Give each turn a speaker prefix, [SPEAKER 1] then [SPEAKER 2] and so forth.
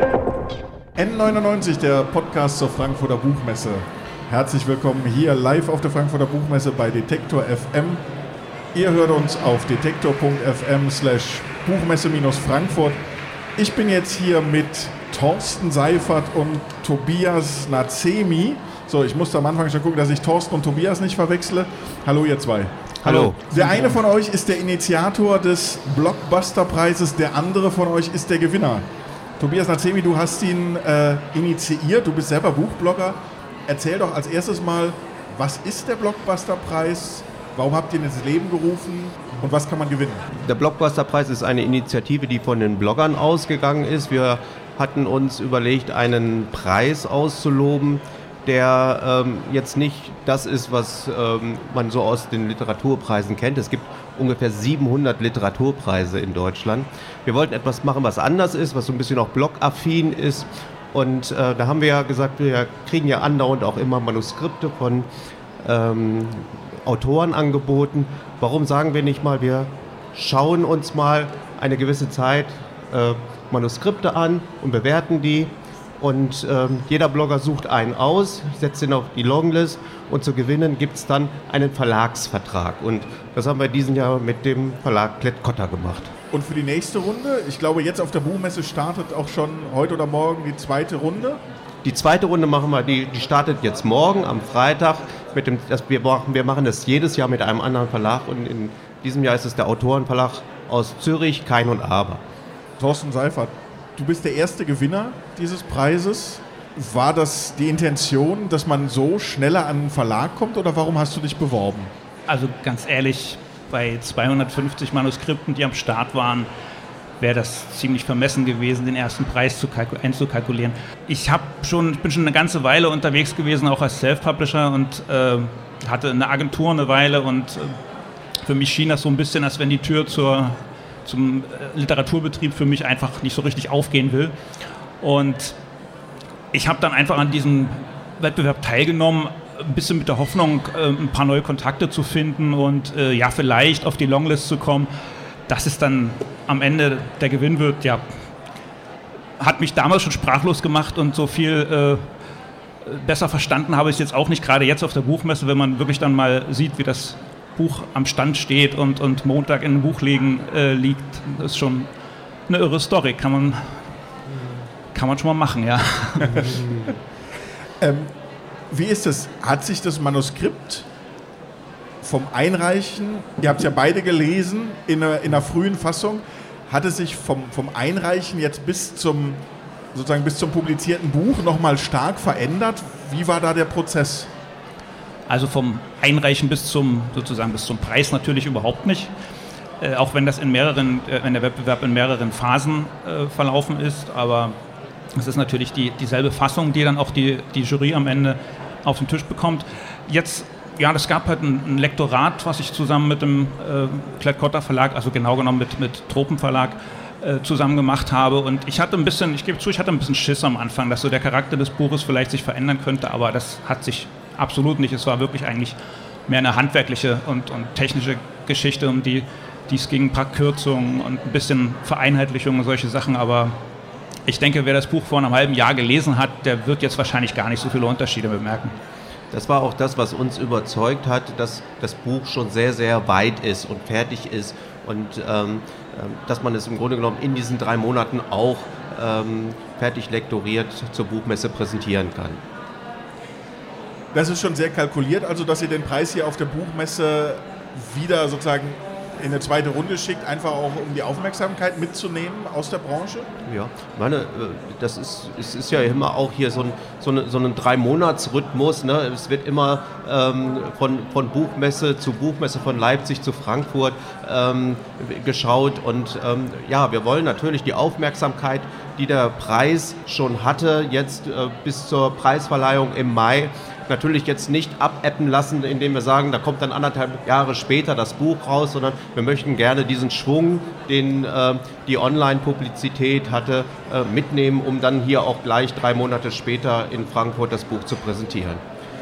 [SPEAKER 1] N99, der Podcast zur Frankfurter Buchmesse. Herzlich willkommen hier live auf der Frankfurter Buchmesse bei Detektor FM. Ihr hört uns auf detektor.fm slash Buchmesse-Frankfurt. Ich bin jetzt hier mit Thorsten Seifert und Tobias Nazemi. So, ich musste am Anfang schon gucken, dass ich Thorsten und Tobias nicht verwechsle. Hallo ihr zwei.
[SPEAKER 2] Hallo.
[SPEAKER 1] Der eine von euch ist der Initiator des Blockbuster-Preises, der andere von euch ist der Gewinner. Tobias Nazemi, du hast ihn äh, initiiert, du bist selber Buchblogger. Erzähl doch als erstes mal, was ist der Blockbuster-Preis? Warum habt ihr ihn ins Leben gerufen und was kann man gewinnen?
[SPEAKER 2] Der Blockbuster-Preis ist eine Initiative, die von den Bloggern ausgegangen ist. Wir hatten uns überlegt, einen Preis auszuloben, der ähm, jetzt nicht das ist, was ähm, man so aus den Literaturpreisen kennt. Es gibt ungefähr 700 Literaturpreise in Deutschland. Wir wollten etwas machen, was anders ist, was so ein bisschen auch blockaffin ist. Und äh, da haben wir ja gesagt, wir kriegen ja andauernd auch immer Manuskripte von ähm, Autoren angeboten. Warum sagen wir nicht mal, wir schauen uns mal eine gewisse Zeit äh, Manuskripte an und bewerten die und ähm, jeder Blogger sucht einen aus, setzt ihn auf die Longlist und zu gewinnen gibt es dann einen Verlagsvertrag. Und das haben wir diesen Jahr mit dem Verlag Klett-Cotta gemacht.
[SPEAKER 1] Und für die nächste Runde, ich glaube jetzt auf der Buchmesse startet auch schon heute oder morgen die zweite Runde.
[SPEAKER 2] Die zweite Runde machen wir, die, die startet jetzt morgen am Freitag. Mit dem, das, wir, wir machen das jedes Jahr mit einem anderen Verlag und in diesem Jahr ist es der Autorenverlag aus Zürich, Kein und Aber.
[SPEAKER 1] Thorsten Seifert, Du bist der erste Gewinner dieses Preises. War das die Intention, dass man so schneller an einen Verlag kommt oder warum hast du dich beworben?
[SPEAKER 3] Also ganz ehrlich, bei 250 Manuskripten, die am Start waren, wäre das ziemlich vermessen gewesen, den ersten Preis einzukalkulieren. Ich, schon, ich bin schon eine ganze Weile unterwegs gewesen, auch als Self-Publisher und äh, hatte eine Agentur eine Weile und äh, für mich schien das so ein bisschen, als wenn die Tür zur zum äh, Literaturbetrieb für mich einfach nicht so richtig aufgehen will. Und ich habe dann einfach an diesem Wettbewerb teilgenommen, ein bisschen mit der Hoffnung, äh, ein paar neue Kontakte zu finden und äh, ja, vielleicht auf die Longlist zu kommen. Dass es dann am Ende der Gewinn wird, ja, hat mich damals schon sprachlos gemacht und so viel besser verstanden habe ich es jetzt auch nicht, gerade jetzt auf der Buchmesse, wenn man wirklich dann mal sieht, wie das Buch am Stand steht und, und Montag in den Buchlegen äh, liegt. Das ist schon eine irre Story, kann man, kann man schon mal machen, ja.
[SPEAKER 1] ähm, wie ist das? Hat sich das Manuskript vom Einreichen, ihr habt es ja beide gelesen, in einer, in einer frühen Fassung, hat es sich vom, vom Einreichen jetzt bis zum, sozusagen bis zum publizierten Buch nochmal stark verändert? Wie war da der Prozess?
[SPEAKER 3] Also vom Einreichen bis zum sozusagen bis zum Preis natürlich überhaupt nicht. Äh, auch wenn das in mehreren, äh, wenn der Wettbewerb in mehreren Phasen äh, verlaufen ist, aber es ist natürlich die, dieselbe Fassung, die dann auch die, die Jury am Ende auf den Tisch bekommt. Jetzt, ja, es gab halt ein, ein Lektorat, was ich zusammen mit dem äh, Klett-Cotta Verlag, also genau genommen mit, mit Tropen Verlag, äh, zusammen gemacht habe. Und ich hatte ein bisschen, ich gebe zu, ich hatte ein bisschen Schiss am Anfang, dass so der Charakter des Buches vielleicht sich verändern könnte, aber das hat sich absolut nicht. Es war wirklich eigentlich mehr eine handwerkliche und, und technische Geschichte, um die, es ging, ein paar Kürzungen und ein bisschen Vereinheitlichung und solche Sachen. Aber ich denke, wer das Buch vor einem halben Jahr gelesen hat, der wird jetzt wahrscheinlich gar nicht so viele Unterschiede bemerken.
[SPEAKER 2] Das war auch das, was uns überzeugt hat, dass das Buch schon sehr, sehr weit ist und fertig ist und ähm, ähm dass man es im Grunde genommen in diesen drei Monaten auch ähm, fertig lektoriert zur Buchmesse präsentieren kann.
[SPEAKER 1] Das ist schon sehr kalkuliert, also dass ihr den Preis hier auf der Buchmesse wieder sozusagen in eine zweite Runde schickt, einfach auch um die Aufmerksamkeit mitzunehmen aus der Branche?
[SPEAKER 2] Ja, meine, äh, das ist, es ist ja immer auch hier so ein, so eine, so ein Drei-Monats-Rhythmus. Ne? Es wird immer ähm, von, von Buchmesse zu Buchmesse, von Leipzig zu Frankfurt ähm, geschaut. Und ähm, ja, wir wollen natürlich die Aufmerksamkeit, die der Preis schon hatte, jetzt äh, bis zur Preisverleihung im Mai, natürlich jetzt nicht abappen lassen, indem wir sagen, da kommt dann anderthalb Jahre später das Buch raus, sondern wir möchten gerne diesen Schwung, den äh, die Online-Publizität hatte, äh, mitnehmen, um dann hier auch gleich drei Monate später in Frankfurt das Buch zu präsentieren.